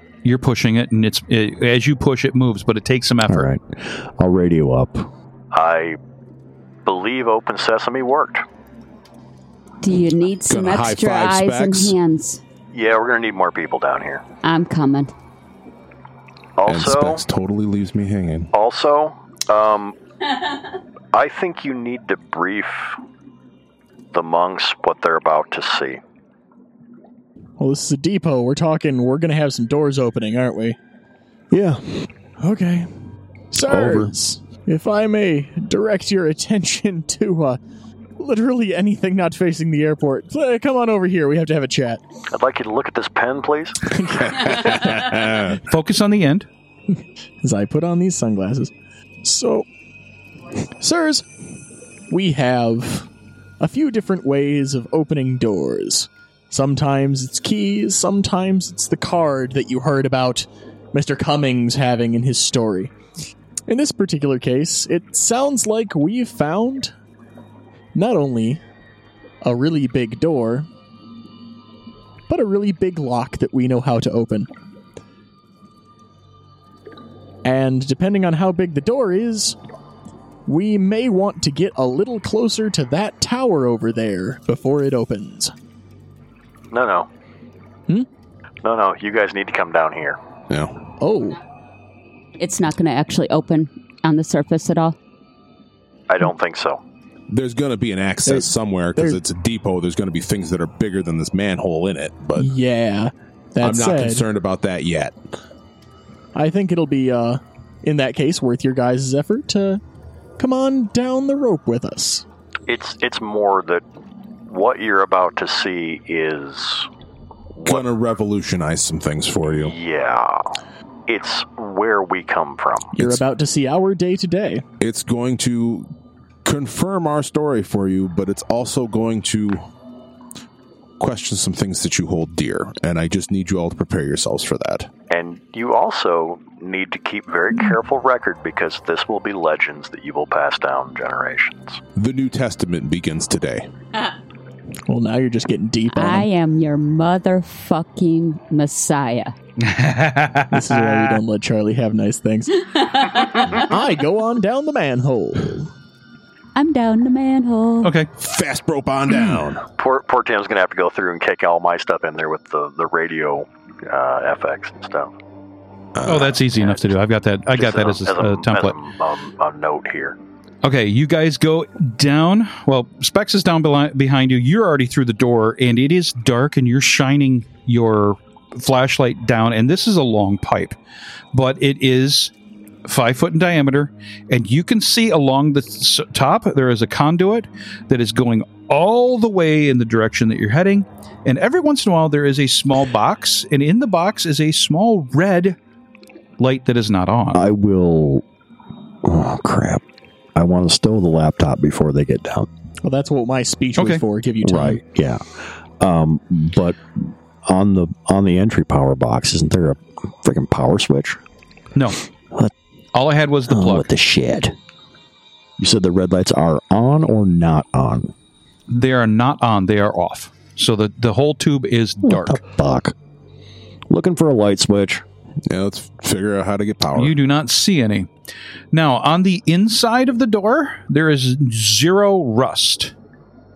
you're pushing it and it's it, as you push it moves but it takes some All effort right. I'll radio up. I believe Open Sesame worked. Do you need some Gonna high extra five eyes specs? and hands? Yeah, we're going to need more people down here. I'm coming. And Also, Specs totally leaves me hanging. also, um, I think you need to brief the monks what they're about to see. Well, this is a depot. We're talking. We're gonna have some doors opening, aren't we? Yeah. Okay. Sirs, if I may direct your attention to uh, literally anything not facing the airport, Uh, come on over here. We have to have a chat. I'd like you to look at this pen, please. focus on the end as I put on these sunglasses. So, sirs, we have a few different ways of opening doors. Sometimes it's keys, sometimes it's the card that you heard about Mr. Cummings having in his story. In this particular case, it sounds like we've found not only a really big door, but a really big lock that we know how to open. And depending on how big the door is, we may want to get a little closer to that tower over there before it opens. No, no. Hmm? No, no. You guys need to come down here. No. Oh, It's not going to actually open on the surface at all. I don't think so. There's going to be an access There- somewhere because there- it's a depot. There's going to be things that are bigger than this manhole in it, but yeah. That I'm not said, concerned about that yet. I think it'll be, uh, in that case, worth your guys' effort to come on down the rope with us. It's it's more that what you're about to see is Going to revolutionize some things for you. yeah. It's where we come from. You're It's- about to see our day to day. It's going to confirm our story for you, but it's also going to question some things that you hold dear. And I just need you all to prepare yourselves for that. And you also need to keep very careful record because this will be legends that you will pass down generations. The New Testament begins today. Well, now you're just getting deep on I 'em. am your motherfucking messiah. This is why we don't let Charlie have nice things. I go on down the manhole. I'm down the manhole. Oh. okay Fast rope on Hmm. down. Poor, poor Tim's going to have to go through and kick all my stuff in there with the, the radio uh, FX and stuff. oh that's easy enough to do i've got that i got Just that as a, uh template As a, um, a note here. okay you guys go down well specs is down beli- behind you you're already through the door and it is dark and you're shining your flashlight down, and this is a long pipe, but it is five foot in diameter, and you can see along the s- top there is a conduit that is going all the way in the direction that you're heading. And every once in a while, there is a small box, and in the box is a small red light that is not on. I will. Oh crap! I want to stow the laptop before they get down. Well, that's what my speech Okay. was for. Give you time. Right? Yeah. Um, but on the on the entry power box, isn't there a freaking power switch? no. What? All I had was the Oh, plug. what the shit? You said the red lights are on or not on? they are not on, they are off. So the, the whole tube is dark. What the fuck? Looking for a light switch. Yeah, let's figure out how to get power. You do not see any. Now, on the inside of the door, there is zero rust.